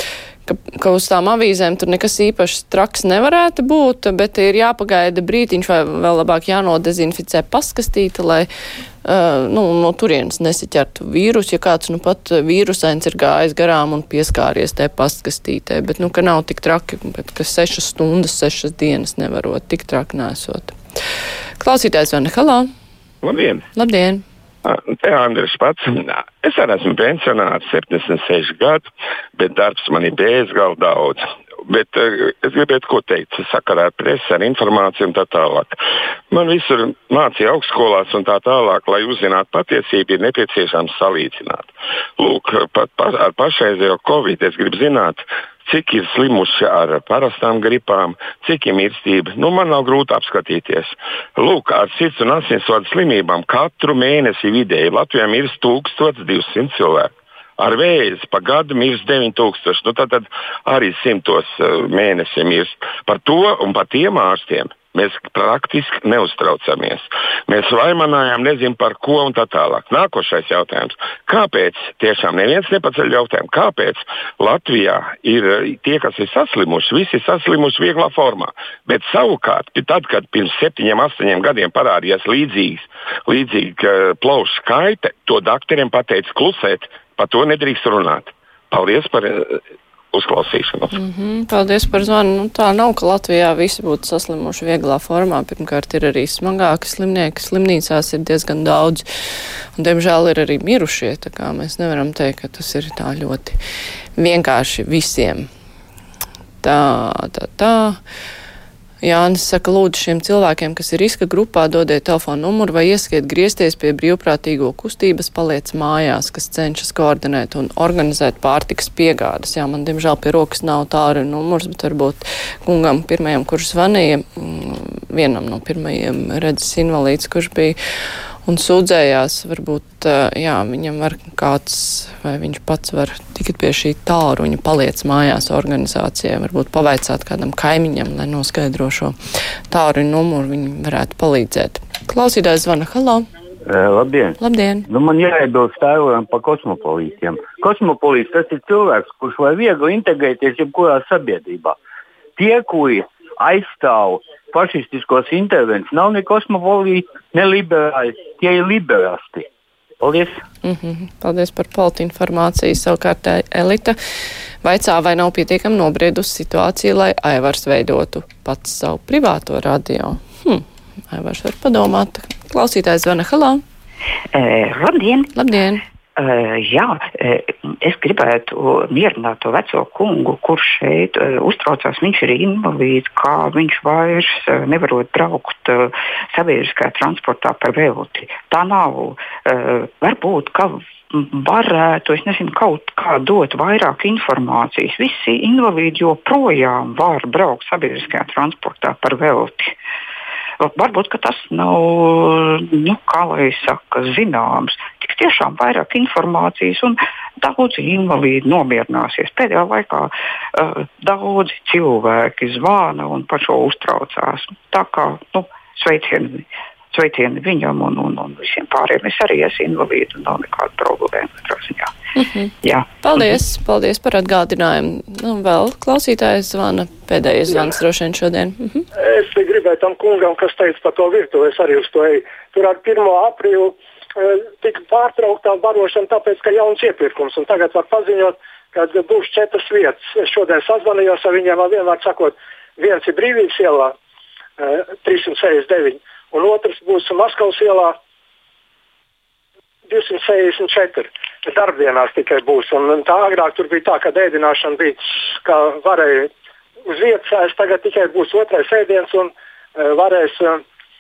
ka, ka uz tām avīzēm tur nekas īpaši traks nevarētu būt, bet ir jāpagaida brītiņš vai vēl labāk jānodezinficē paskastīta, lai uh, nu, no turienes nesiķertu vīrusu, ja kāds nu pat vīrusains ir gājis garām un pieskāries tajā paskastītē, bet nu, ka nav tik traki, bet ka sešas stundas, sešas dienas nevarot tik traki nesot. Klausītājs Vana Halā. Labdien! Labdien! Te Andris pats. Es arī esmu pensionārs, 76 gadu, bet darbs man ir bezgalīgi daudz. Bet uh, es gribētu ko teikt sakarā ar presi, ar informāciju un tā tālāk. Man visur mācīja augstskolās un tā tālāk, lai uzzinātu patiesību, ir nepieciešams salīdzināt. Lūk, pat pa, ar pašreizējo Covid es gribu zināt, cik ir slimuši ar parastām gripām, cik ir mirstība. Nu, man nav grūti apskatīties. Lūk, ar sirds un asinsvadu slimībām katru mēnesi vidēji Latvijā mirst 1200 cilvēku. Ar vēzi pa gadu mirst 9000. Nu, tad, tad arī simtos uh, mēnesi mirst. Par to un par tiem ārstiem Mēs praktiski neuztraucamies. Mēs vaimanājām, nezinu par ko un tā tālāk. Nākošais jautājums. Kāpēc, tiešām neviens nepaceļ jautājumu, kāpēc Latvijā ir tie, kas ir saslimuši, visi saslimuši vieglā formā. Bet savukārt, tad, kad pirms septiņiem, astoņiem gadiem parādījās līdzīgs, līdzīga plaušu skaite, to doktoriem pateica klusēt, par to nedrīkst runāt. Paldies par uzklausīšanos. Mm -hmm, paldies par zvanu. Nu, tā nav, ka Latvijā visi būtu saslimuši vieglā formā. Pirmkārt, ir arī smagāki slimnieki. Slimnīcās ir diezgan daudz. Un, diemžēl ir arī mirušie. Mēs nevaram teikt, ka tas ir tā ļoti vienkārši visiem. Tā, tā, tā. Jānis saka, lūdzu šiem cilvēkiem, kas ir riska grupā, dodiet telefonu numuru vai ieskiet griezties pie brīvprātīgo kustības, paliec mājās, kas cenšas koordinēt un organizēt pārtikas piegādes. Jā, man diemžēl pie rokas nav tāra numurs, bet varbūt kungam pirmajam, kurš zvanīja, mm, vienam no pirmajiem redzes invalīds, kurš bija un sūdzējās, varbūt jā, viņam var kāds, vai viņš pats var tikt pie šī tāluņa, paliec mājās organizācijai, varbūt pavaicāt kādam kaimiņam, lai noskaidro šo tāluņa numuru, viņi varētu palīdzēt. Klausītājs zvana, halo! Labdien! Labdien. Nu, man jāiebilst tēvam par kosmopolītiem. Kosmopolīts tas ir cilvēks, kurš var viegli integrēties jebkurā sabiedrībā. Tie, kuri aizstāv fašistiskos intervencijas. Nav ne kosmopoliti, ne liberāli, tie ir liberālisti. Paldies! Mm -hmm. Paldies par politi informāciju. Savukārt elita vaicā, vai nav pietiekami nobriedusi situācija, lai Aivars veidotu pats savu privāto radio. Hm. Aivars var padomāt. Klausītājs zvana halā. E, labdien! Labdien! Uh, jā, es gribētu mierināt to veco kungu, kurš šeit uh, uztraucās. Viņš ir invalīds, kā viņš vairs uh, nevarot braukt sabiedriskajā transportā par velti. Tā nav. Varbūt, ka varētu, es nezinu, kaut kā dot vairāk informācijas. Visi invalīdi joprojām var braukt sabiedriskajā transportā par velti. Varbūt tas nav nu, saka, zināms. Tik tiešām vairāk informācijas un daudzi invalīdi nomierināsies. Pēdējā laikā uh, daudzi cilvēki zvana un par šo uztraucās. Tā kā nu, sveicieni sveicieni viņam un, un, un visiem pārējiem. Es arī esmu invalīds un nav nekāda problēma. Mm -hmm. Jā. Paldies, mm -hmm. paldies par atgādinājumu. Nu, vēl klausītājs zvana pēdējais zvans droši vien šodien. Mm -hmm. Es gribēju tam kungam, kas teica par to virtuvi, es arī uz to eju. Tur ar 1. aprīlu e, tika pārtrauktā barošana, tāpēc, ka jauns iepirkums. Un tagad var paziņot, ka būs četras vietas. Es šodien sazvanījos ar viņiem, vienmēr sakot, viens ir brīvības ielā, e, 369 un otrs būs Maskavas ielā 264. Darbdienās tikai būs. Un tā agrāk tur bija tā, ka ēdināšana bija, ka varēja uz vietas tagad tikai būs otrais ēdiens un varēs uh,